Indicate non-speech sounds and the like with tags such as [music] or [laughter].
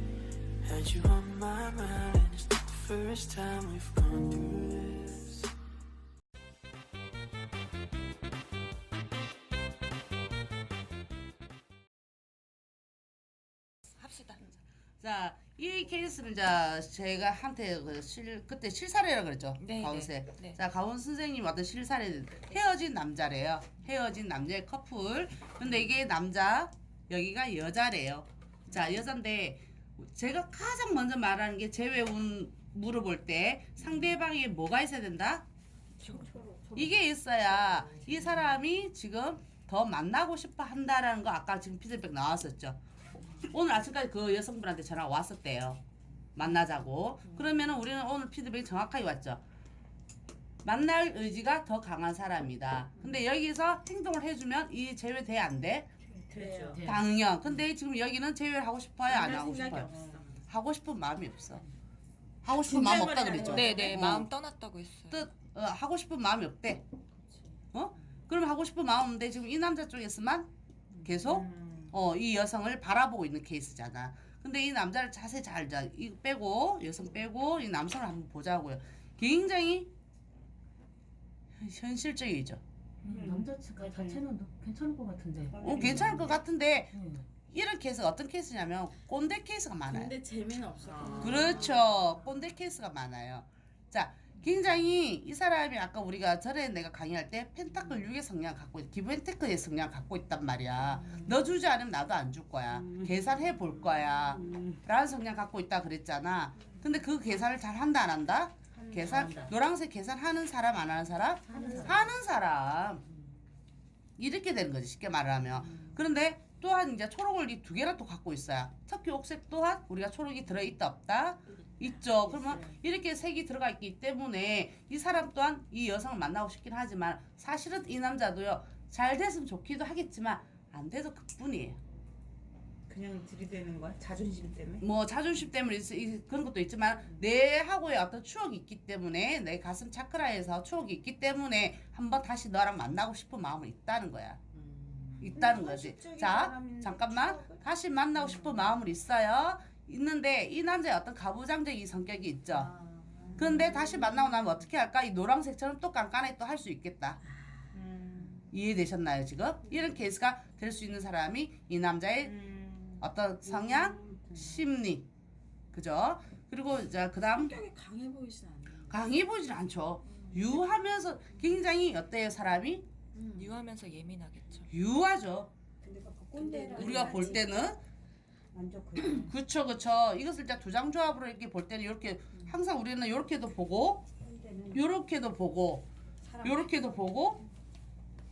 Had you on my mind, and it's not the first time we've gone through this. 합시다. 자, 이 케이스는 자 제가 한테 그 실, 그때 실사례라 그랬죠. 네, 가운세. 네, 네. 자, 가운 선생님 어떤 실사례 헤어진 남자래요. 헤어진 남자의 커플. 근데 이게 남자 여기가 여자래요. 자, 여잔데 제가 가장 먼저 말하는 게 재회운 물어볼 때 상대방이 뭐가 있어야 된다? 이게 있어야 이 사람이 지금 더 만나고 싶어 한다라는 거 아까 지금 피드백 나왔었죠. 오늘 아침까지 그 여성분한테 전화 왔었대요. 만나자고. 그러면은 우리는 오늘 피드백이 정확하게 왔죠. 만날 의지가 더 강한 사람이다. 근데 여기서 행동을 해주면 이 제외 돼 안 돼? 그래요. 당연. 근데 지금 여기는 제외를 하고 싶어요? 안 하고 생각이 싶어요? 없어. 하고 싶은 마음이 없어. 하고 싶은 마음 없다 그랬죠. 네, 네. 어. 마음 떠났다고 했어요. 뜻 어, 하고 싶은 마음이 없대. 어? 그럼 하고 싶은 마음 없는데 지금 이 남자 쪽에서만 계속 어, 이 여성을 바라보고 있는 케이스잖아. 근데 이 남자를 자세히 잘 자. 이거 빼고 여성 빼고 이 남성을 한번 보자고요. 굉장히 현실적이죠. 남자 가 자체는 너- 괜찮을 것 같은데. 어, 괜찮을 것 같은데 응. 이런 케이스가 어떤 케이스냐면 꼰대 케이스가 많아요. 근데 재미는 없어. 그렇죠. 꼰대 케이스가 많아요. 자, 굉장히 이 사람이 아까 우리가 전에 내가 강의할 때 펜타클 6의 성향 갖고 있, 기브앤테크의 성향 갖고 있단 말이야. 너 주지 않으면 나도 안 줄 거야. 계산해 볼 거야. 라는 성향 갖고 있다 그랬잖아. 근데 그 계산을 잘 한다 안 한다? 계산 노란색 계산하는 사람 안 하는 사람? 하는 사람. 이렇게 되는 거지 쉽게 말을 하면. 그런데 또한 이제 초록을 이 두 개나 또 갖고 있어요. 특히 옥색 또한 우리가 초록이 들어 있다 없다 있죠. 그러면 이렇게 색이 들어가 있기 때문에 이 사람 또한 이 여성을 만나고 싶긴 하지만 사실은 이 남자도요 잘 됐으면 좋기도 하겠지만 안 돼도 그뿐이에요. 그냥 들이대는 거야? 자존심 때문에? 뭐 자존심 때문에 있, 이- 그런 것도 있지만 내하고의 어떤 추억이 있기 때문에 내 가슴 차크라에서 추억이 있기 때문에 한번 다시 너랑 만나고 싶은 마음은 있다는 거야. 있다는 거지. 현실적인 자, 사람인데 잠깐만. 추억을? 다시 만나고 싶은 마음은 있어요. 있는데 이 남자의 어떤 가부장적인 성격이 있죠. 아. 근데 다시 만나고 나면 어떻게 할까? 이 노란색처럼 또 깐깐하게 또 할 수 있겠다. 음. 이해되셨나요, 지금? 이런 케이스가 될 수 있는 사람이 이 남자의 음. 어떤 성향, 심리, 그죠? 그리고 이제 그다음 성격이 강해 보이진 않네. 강해 보이질 않죠. 유하면서 굉장히 어때요, 사람이? 유하면서 예민하겠죠. 유하죠. 근데 그 우리가 볼 때는 안 좋거든. [clears throat] 그쵸, 그쵸. 이것을 이제 두장 조합으로 이렇게 볼 때는 이렇게 항상 우리는 이렇게도 보고, 꼰대는 요렇게도 보고, 사람 요렇게도 보고,